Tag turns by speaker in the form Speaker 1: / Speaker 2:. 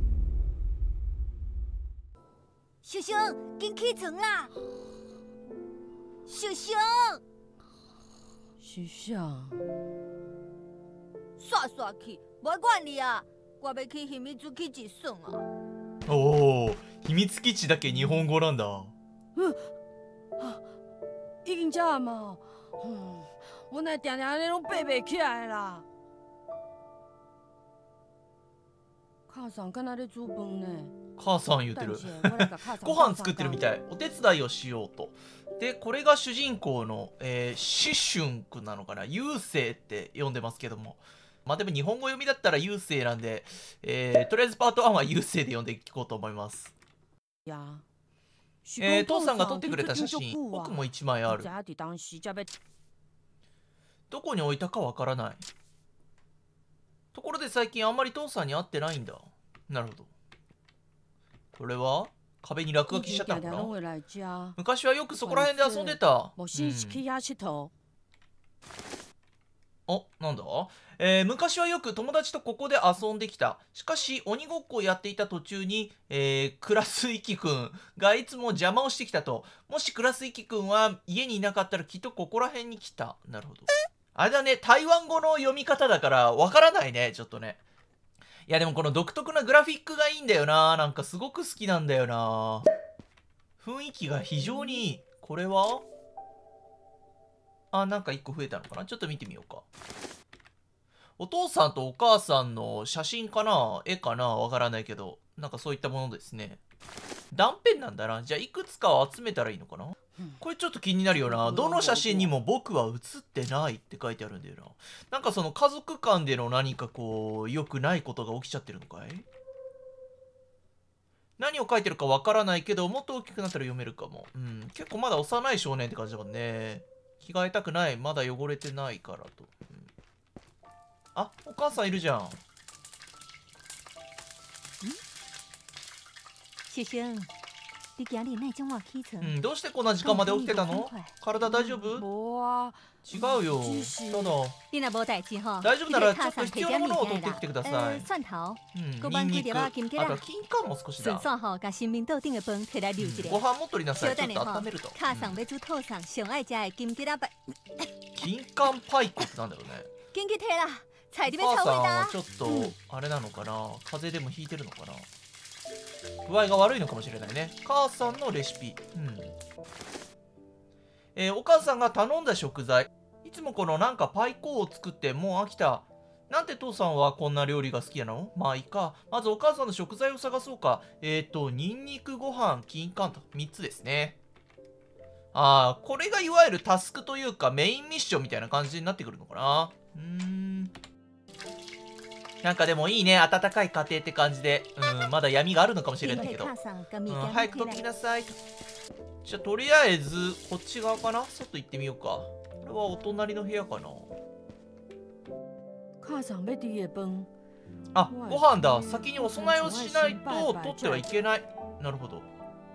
Speaker 1: 小熊，紧起床啦！小熊，
Speaker 2: 是啥？
Speaker 1: 刷刷去，无管你啊！我要去秘密基地算啊！
Speaker 3: おお秘密基地だけ日本語なんだ
Speaker 2: 已经遮嘛？嗯，我那定定那拢爬袂起来啦。母さん敢若咧煮饭呢。
Speaker 3: 母さん言ってる。ご飯作ってるみたい。お手伝いをしようと。でこれが主人公の、えー、シシュンくんなのかな。優勢って呼んでますけども。まあでも日本語読みだったら優勢なんで、えー、とりあえずパート1は優勢で読んでいこうと思います。
Speaker 2: 呀。
Speaker 3: えー、父さんが撮ってくれた写真。僕も1枚ある。どこに置いたかわからない。ところで最近あんまり父さんに会ってないんだ。なるほど。これは壁に落書きしちゃったのかな。昔はよくそこら辺で遊んでた、
Speaker 2: 無し去遐佚佗。
Speaker 3: おなんだ？えー昔はよく友達とここで遊んできた。しかし、鬼ごっこをやっていた途中に、えー、クラスイキくんがいつも邪魔をしてきたと。もしクラスイキくんは家にいなかったらきっとここら辺に来た。なるほど。あれだね、台湾語の読み方だからわからないね、ちょっとね。いやでもこの独特なグラフィックがいいんだよな。なんかすごく好きなんだよな。雰囲気が非常にいい。これは？あ、なんか一個増えたのかな？ちょっと見てみようか。お父さんとお母さんの写真かな？絵かな？わからないけど、なんかそういったものですね。断片なんだな。じゃあいくつかを集めたらいいのかな？これちょっと気になるよな。どの写真にも僕は写ってないって書いてあるんだよな。なんかその家族間での何かこう、良くないことが起きちゃってるのかい？何を書いてるかわからないけど、もっと大きくなったら読めるかも。うん。結構まだ幼い少年って感じだもんね。着替えたくない。まだ汚れてないからと。うんあ、お母さんいるじゃん。
Speaker 1: 小熊，你今日哪种晚起床？
Speaker 3: うん、どうしてこんな時間まで起きてたの？体大丈夫？違うよ。ただ、
Speaker 1: 你若無代志吼，
Speaker 3: 大丈夫ならちょっと必要なものを取ってきてくださいうん、ニンニク、あと金柑も少しだ。ご
Speaker 1: 下。
Speaker 3: 飯も取りなさい。ちょっと温めると。、
Speaker 1: 金
Speaker 3: 柑パイコってなんだろうね。お 母さん。はちょっと、あれなのかな？風邪でもひいてるのかな？具合が悪いのかもしれないね。母さんのレシピ。うん。えーお母さんが頼んだ食材。いつもこのなんかパイコーを作ってもう飽きた。なんて父さんはこんな料理が好きなの？まあいいか。まずお母さんの食材を探そうか。えっ、ー、と、ニンニクご飯、金柑と3つですね。ああ、これがいわゆるタスクというかメインミッションみたいな感じになってくるのかなうーん。なんかでもいいね、温かい家庭って感じで。うん、まだ闇があるのかもしれないけど。うん、早く取ってきなさい。と。じゃあ、とりあえず、こっち側かな？外行ってみようか。これはお隣の部屋かな？あご飯だ。先にお供えをしないと取ってはいけない。なるほど。